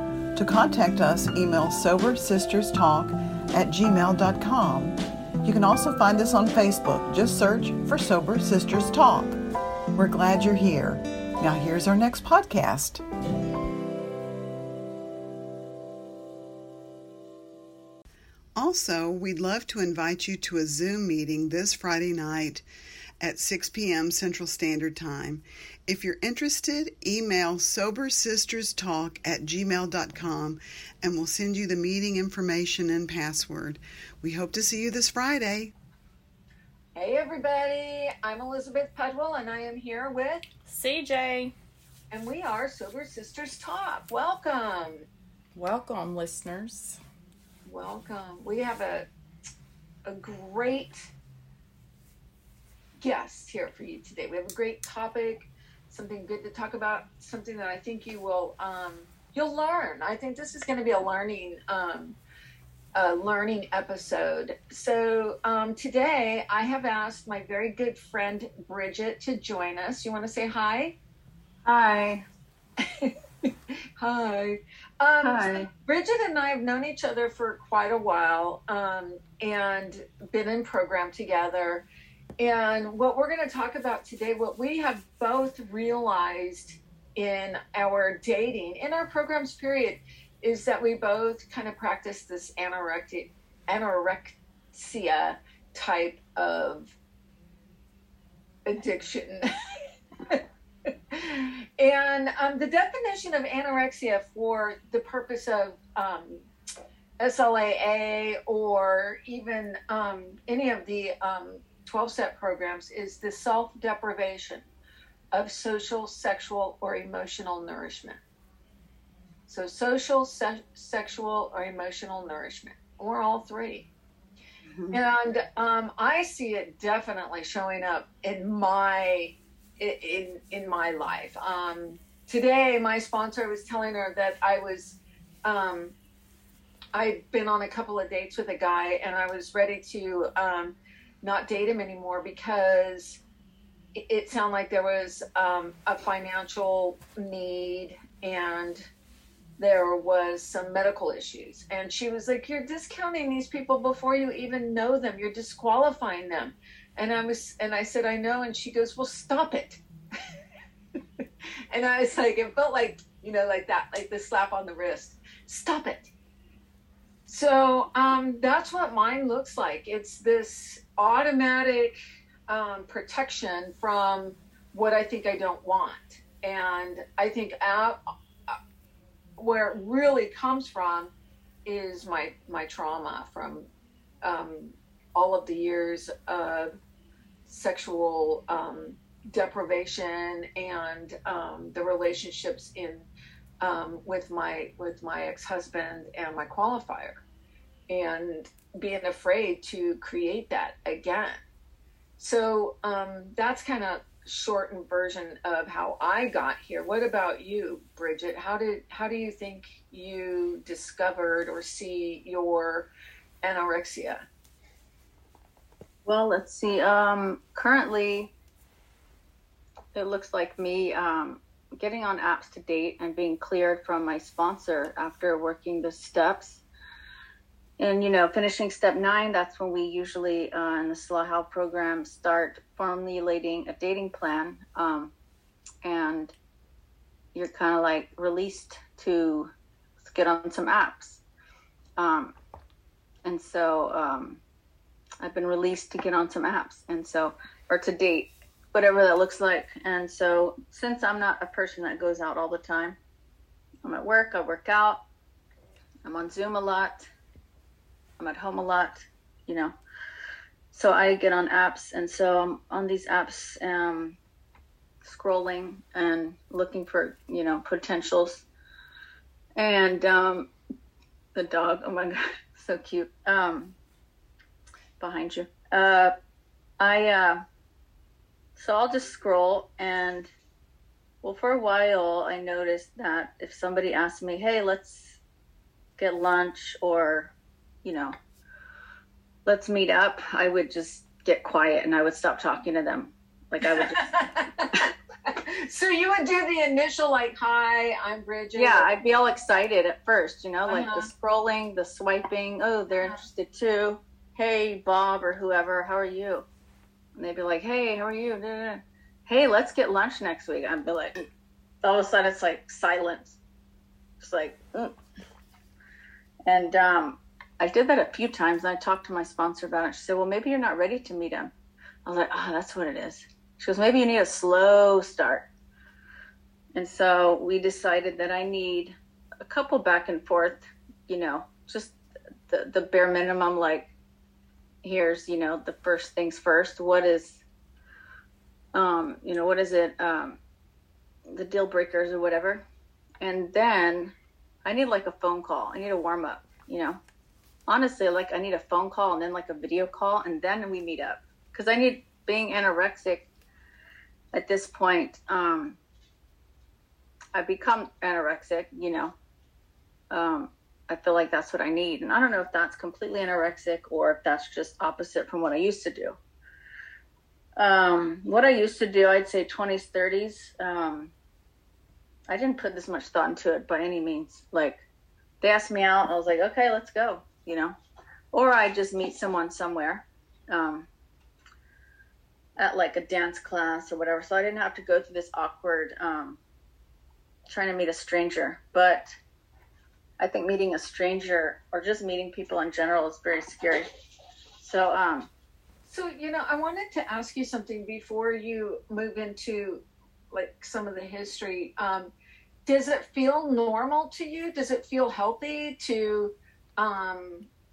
To contact us, email sobersisterstalk at gmail.com. You can also find us on Facebook. Just search for Sober Sisters Talk. We're glad you're here. Now, here's our next podcast. Also, we'd love to invite you to a Zoom meeting this Friday night at 6 p.m. Central Standard Time. If you're interested, email sobersisterstalk at gmail.com and we'll send you the meeting information and password. We hope to see you this Friday. Hey, everybody. I'm Elizabeth Pudwell and I am here with CJ. And we are Sober Sisters Talk. Welcome. Welcome, listeners. Welcome. We have a a great guest here for you today. We have a great topic, something good to talk about, something that I think you will um, you'll learn. I think this is going to be a learning um, a learning episode. So um, today I have asked my very good friend Bridget to join us. You want to say hi? Hi. hi. Um, Hi. Bridget and I have known each other for quite a while um, and been in program together. And what we're going to talk about today, what we have both realized in our dating, in our programs period, is that we both kind of practice this anorexia, anorexia type of addiction. and um, the definition of anorexia for the purpose of um, SLAA or even um, any of the 12 um, step programs is the self deprivation of social, sexual, or emotional nourishment. So, social, se- sexual, or emotional nourishment, or all 3 mm-hmm. And um, I see it definitely showing up in my in in my life. Um, today, my sponsor was telling her that I was. Um, I've been on a couple of dates with a guy, and I was ready to um, not date him anymore because it, it sounded like there was um, a financial need and there was some medical issues. And she was like, You're discounting these people before you even know them. You're disqualifying them. And I was, and I said, I know. And she goes, well, stop it. and I was like, it felt like, you know, like that, like the slap on the wrist. Stop it. So um, that's what mine looks like. It's this automatic um, protection from what I think I don't want. And I think uh, where it really comes from is my my trauma from um, all of the years of sexual um, deprivation and um, the relationships in um, with my with my ex-husband and my qualifier and being afraid to create that again. So um, that's kind of shortened version of how i got here what about you bridget how did how do you think you discovered or see your anorexia well, let's see. Um, currently, it looks like me um, getting on apps to date and being cleared from my sponsor after working the steps. And, you know, finishing step nine, that's when we usually uh, in the Slow Health program start formulating a dating plan. Um, and you're kind of like released to get on some apps. Um, and so, um, I've been released to get on some apps, and so or to date, whatever that looks like. And so, since I'm not a person that goes out all the time, I'm at work. I work out. I'm on Zoom a lot. I'm at home a lot. You know, so I get on apps, and so I'm on these apps, um, scrolling and looking for you know potentials. And um, the dog, oh my god, so cute. Um, behind you. Uh, I uh, so I'll just scroll and Well, for a while, I noticed that if somebody asked me, "Hey, let's get lunch," or, you know, "Let's meet up," I would just get quiet and I would stop talking to them. Like I would just. so you would do the initial like, "Hi, I'm Bridget." Yeah, I'd be all excited at first, you know, like uh-huh. the scrolling, the swiping. Oh, they're uh-huh. interested too. Hey, Bob or whoever, how are you? And they'd be like, "Hey, how are you?" Hey, let's get lunch next week. I'd be like, all of a sudden it's like silence. It's like, mm. and um, I did that a few times. And I talked to my sponsor about it. She said, "Well, maybe you're not ready to meet him." I was like, "Oh, that's what it is." She goes, "Maybe you need a slow start." And so we decided that I need a couple back and forth, you know, just the the bare minimum. Like, here's you know the first things first. What is, um, you know, what is it? Um, the deal breakers or whatever. And then I need like a phone call. I need a warm up, you know. Honestly, like I need a phone call and then like a video call and then we meet up. Cuz I need being anorexic at this point um I become anorexic, you know. Um I feel like that's what I need. And I don't know if that's completely anorexic or if that's just opposite from what I used to do. Um, what I used to do, I'd say 20s, 30s. Um, I didn't put this much thought into it by any means. Like they asked me out, I was like, okay, let's go, you know, or I just meet someone somewhere, um, at like a dance class or whatever. So I didn't have to go through this awkward, um, trying to meet a stranger. But I think meeting a stranger or just meeting people in general is very scary. So, um, so you know, I wanted to ask you something before you move into like some of the history. Um, does it feel normal to you? Does it feel healthy to um